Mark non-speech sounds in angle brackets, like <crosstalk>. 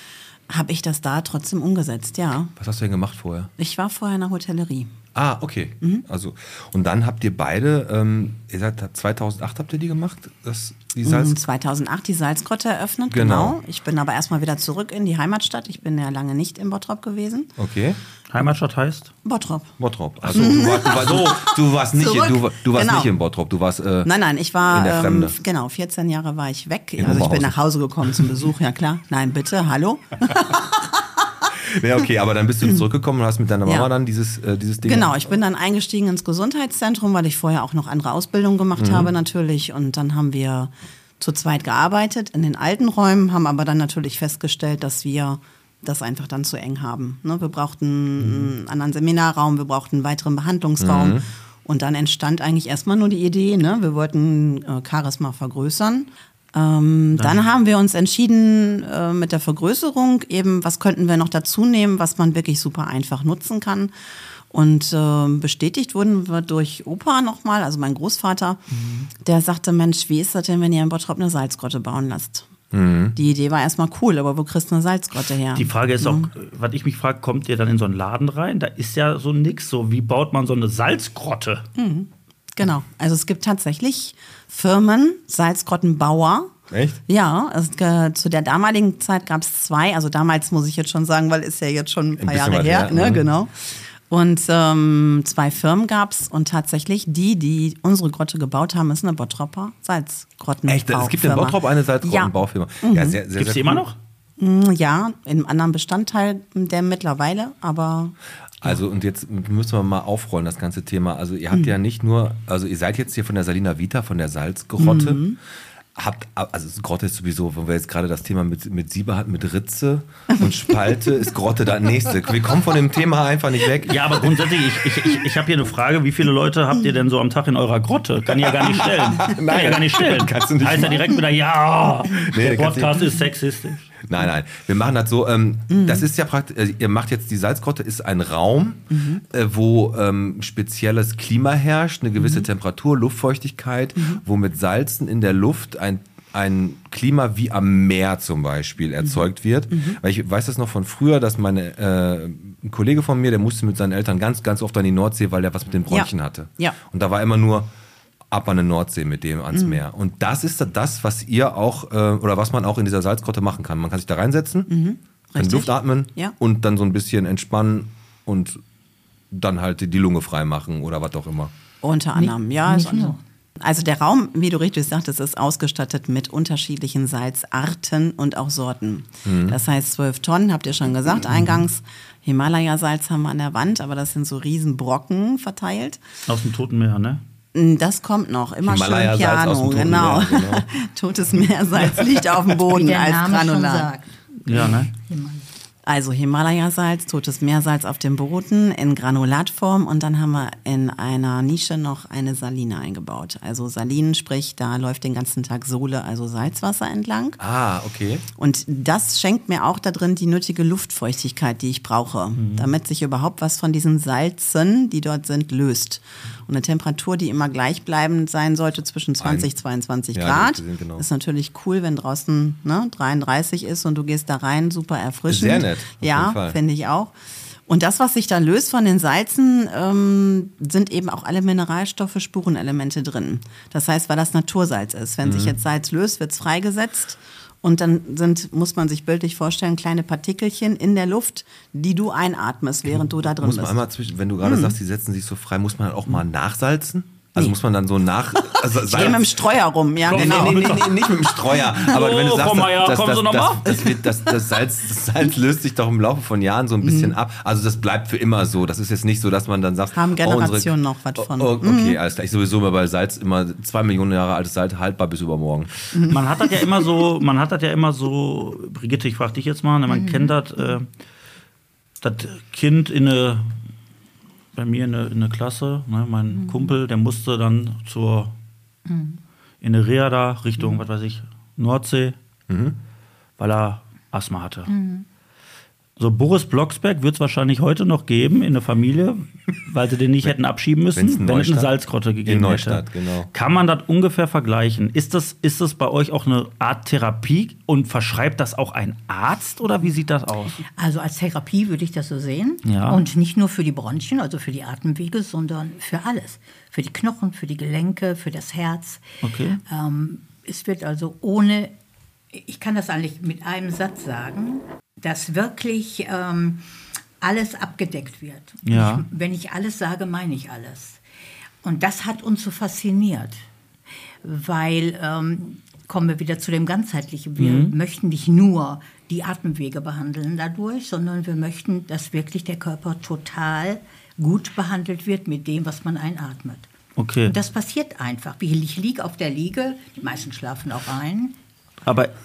habe ich das da trotzdem umgesetzt, ja. Was hast du denn gemacht vorher? Ich war vorher in der Hotellerie. Ah, okay. Mhm. Also, und dann habt ihr beide, ähm, ihr seid 2008 habt ihr die gemacht, das, die Salz. Mm, 2008 die Salzgrotte eröffnet, Also- Genau. genau. Ich bin aber erstmal wieder zurück in die Heimatstadt. Ich bin ja lange nicht in Bottrop gewesen. Okay. Heimatstadt heißt? Bottrop. Bottrop. Also, du, warst, <laughs> du, warst, du, du warst nicht, Zurück. du, war- du warst Genau. nicht in Bottrop, du warst äh, Nein, nein, ich war in der Fremde. Ähm, genau 14 Jahre war ich weg. In also ich bin Oberhausen. nach Hause gekommen zum Besuch, ja klar. Nein, bitte, hallo. ja, okay, aber dann bist du zurückgekommen und hast mit deiner Mama Mhm. Ja. dann dieses, äh, dieses Ding. Genau, ich bin dann eingestiegen ins Gesundheitszentrum, weil ich vorher auch noch andere Ausbildungen gemacht habe natürlich. Und dann haben wir zu zweit gearbeitet in den alten Räumen, haben aber dann natürlich festgestellt, dass wir das einfach dann zu eng haben. Ne? Wir brauchten einen anderen Seminarraum, wir brauchten einen weiteren Behandlungsraum. Und dann entstand eigentlich erstmal nur die Idee, ne? wir wollten äh, Charisma vergrößern. Ähm, dann haben wir uns entschieden äh, mit der Vergrößerung eben, was könnten wir noch dazu nehmen, was man wirklich super einfach nutzen kann. Und ähm, bestätigt wurden wir durch Opa nochmal, also mein Großvater, der sagte, Mensch, wie ist das denn, wenn ihr in Bottrop eine Salzgrotte bauen lasst? Die Idee war erstmal cool, aber wo kriegst du eine Salzgrotte her? Die Frage ist auch, was ich mich frage, kommt ihr dann in so einen Laden rein? Da ist ja so nix. So, wie baut man so eine Salzgrotte? Hm. Genau. Also es gibt tatsächlich Firmen, Salzgrottenbauer. Echt? Ja, es, äh, zu der damaligen Zeit gab es zwei. Also damals muss ich jetzt schon sagen, weil ist ja jetzt schon ein paar bisschen Jahre was her. her, ne? ne? Genau. Und ähm, zwei Firmen gab es und tatsächlich die, die unsere Grotte gebaut haben, ist eine Bottropper Salzgrottenbaufirma. Echt? Es gibt in Bottrop eine Salzgrottenbaufirma. Mhm. Ja, sehr, sehr, Gibt es die sehr immer noch? cool. Ja. mm, ja, in einem anderen Bestandteil der mittlerweile, aber Also und jetzt müssen wir mal aufrollen, das ganze Thema. Also ihr habt ja nicht nur, also ihr seid jetzt hier von der Salina Vita, von der Salzgrotte. Habt, also Grotte ist sowieso, wenn wir jetzt gerade das Thema mit, mit Sieber hatten, mit Ritze und Spalte, ist Grotte das nächste. Wir kommen von dem Thema einfach nicht weg. Ja, aber grundsätzlich, ich, ich, ich, ich habe hier eine Frage, wie viele Leute habt ihr denn so am Tag in eurer Grotte? Kann ich ja gar nicht <laughs> stellen. Kann ich ja gar nicht stellen. Kannst du nicht heißt ja direkt wieder, ja, der da kannst du- Podcast ist sexistisch. Nein, nein. Wir machen das so. Ähm, Das ist ja praktisch, also ihr macht jetzt die Salzgrotte, ist ein Raum, äh, wo ähm, spezielles Klima herrscht, eine gewisse Temperatur, Luftfeuchtigkeit, wo mit Salzen in der Luft ein ein Klima wie am Meer zum Beispiel erzeugt wird. Weil ich weiß das noch von früher, dass meine, äh, ein Kollege von mir, der musste mit seinen Eltern ganz, ganz oft an die Nordsee, weil der was mit den Bronchien Ja. hatte. Ja. Mhm. Und da war immer nur ab an den Nordsee mit dem ans Meer. Und das ist das, was ihr auch äh, oder was man auch in dieser Salzgrotte machen kann. Man kann sich da reinsetzen, kann Mhm. Richtig. Luft atmen Ja. und dann so ein bisschen entspannen und dann halt die- die Lunge freimachen oder was auch immer. Unter anderem, ja. nicht ist unter- nur. Also der Raum, wie du richtig sagtest, ist ausgestattet mit unterschiedlichen Salzarten und auch Sorten. Mhm. Das heißt, 12 Tonnen, habt ihr schon gesagt, eingangs. Himalaya-Salz haben wir an der Wand, aber das sind so Riesenbrocken verteilt. Hm, Aus dem Toten Meer, ne? Das kommt noch, immer schön Himalaya-Salz aus Piano, dem Toten genau. Meer, genau. <laughs> Totes Meersalz liegt auf dem Boden Wie der als Name schon Granulat. sagt. Ja, ne? Also Himalaya-Salz, totes Meersalz auf dem Boden in Granulatform und dann haben wir in einer Nische noch eine Saline eingebaut. Also Salinen, sprich, da läuft den ganzen Tag Sohle, also Salzwasser entlang. Ah, okay. Und das schenkt mir auch da drin die nötige Luftfeuchtigkeit, die ich brauche, Mhm. damit sich überhaupt was von diesen Salzen, die dort sind, löst. Und eine Temperatur, die immer gleichbleibend sein sollte, zwischen 20 Ein- 22 Ja, Grad, gesehen, genau. ist natürlich cool, wenn draußen ne, 33 ist und du gehst da rein, super erfrischend. Sehr nett, auf jeden Ja, Fall. finde ich auch. Und das, was sich da löst von den Salzen, ähm, sind eben auch alle Mineralstoffe, Spurenelemente drin. Das heißt, weil das Natursalz ist. Wenn Mhm. sich jetzt Salz löst, wird es freigesetzt. Und dann sind, muss man sich bildlich vorstellen, kleine Partikelchen in der Luft, die du einatmest, während du da drin Muss man bist. einmal zwischen, wenn du gerade sagst, die setzen sich so frei, muss man halt auch mal nachsalzen? Also Mhm. Nee. muss man dann so <laughs> nach. Also Ich gehe mit dem Streuer rum, ja, Nee, genau. nee, nee, nee, nicht mit dem Streuer. Aber Oh, wenn du sagst, Frau Meier, das, kommen das, Sie das, noch mal? das, wird- das, das, Salz, das Salz löst sich doch im Laufe von Jahren so ein bisschen ab. Also das bleibt für immer so. Das ist jetzt nicht so, dass man dann sagt, Mhm. Haben Generationen oh, noch unsere, was von. Mhm. Oh, okay, alles klar. Ich sowieso immer bei Salz immer zwei Millionen Jahre altes Salz haltbar bis übermorgen. Mhm. Man hat das ja immer so, man hat das ja immer so, Brigitte, ich frage dich jetzt mal, ne, man kennt das, äh, das Kind in eine, bei mir in eine, in eine Klasse, ne, mein Kumpel, der musste dann zur, in eine Reha da, Richtung, was weiß ich, Nordsee, weil er Asthma hatte. So Boris Blocksberg wird es wahrscheinlich heute noch geben in der Familie, weil sie den nicht hätten abschieben wenn's müssen, in wenn es eine Neustadt- Salzgrotte gegeben in Neustadt, hätte. genau. Kann man das ungefähr vergleichen? Ist das, ist das bei euch auch eine Art Therapie und verschreibt das auch ein Arzt oder wie sieht das aus? Also als Therapie würde ich das so sehen. Ja. Und nicht nur für die Bronchien, also für die Atemwege, sondern für alles. Für die Knochen, für die Gelenke, für das Herz. Okay. Ähm, es wird also ohne, ich kann das eigentlich mit einem Satz sagen, dass wirklich ähm, alles abgedeckt wird. Ja. Ich, wenn ich alles sage, meine ich alles. Und das hat uns so fasziniert, weil, ähm, kommen wir wieder zu dem Ganzheitlichen, wir Mhm. möchten nicht nur die Atemwege behandeln dadurch, sondern wir möchten, dass wirklich der Körper total gut behandelt wird mit dem, was man einatmet. Okay. Und das passiert einfach. Ich liege auf der Liege, die meisten schlafen auch ein. Aber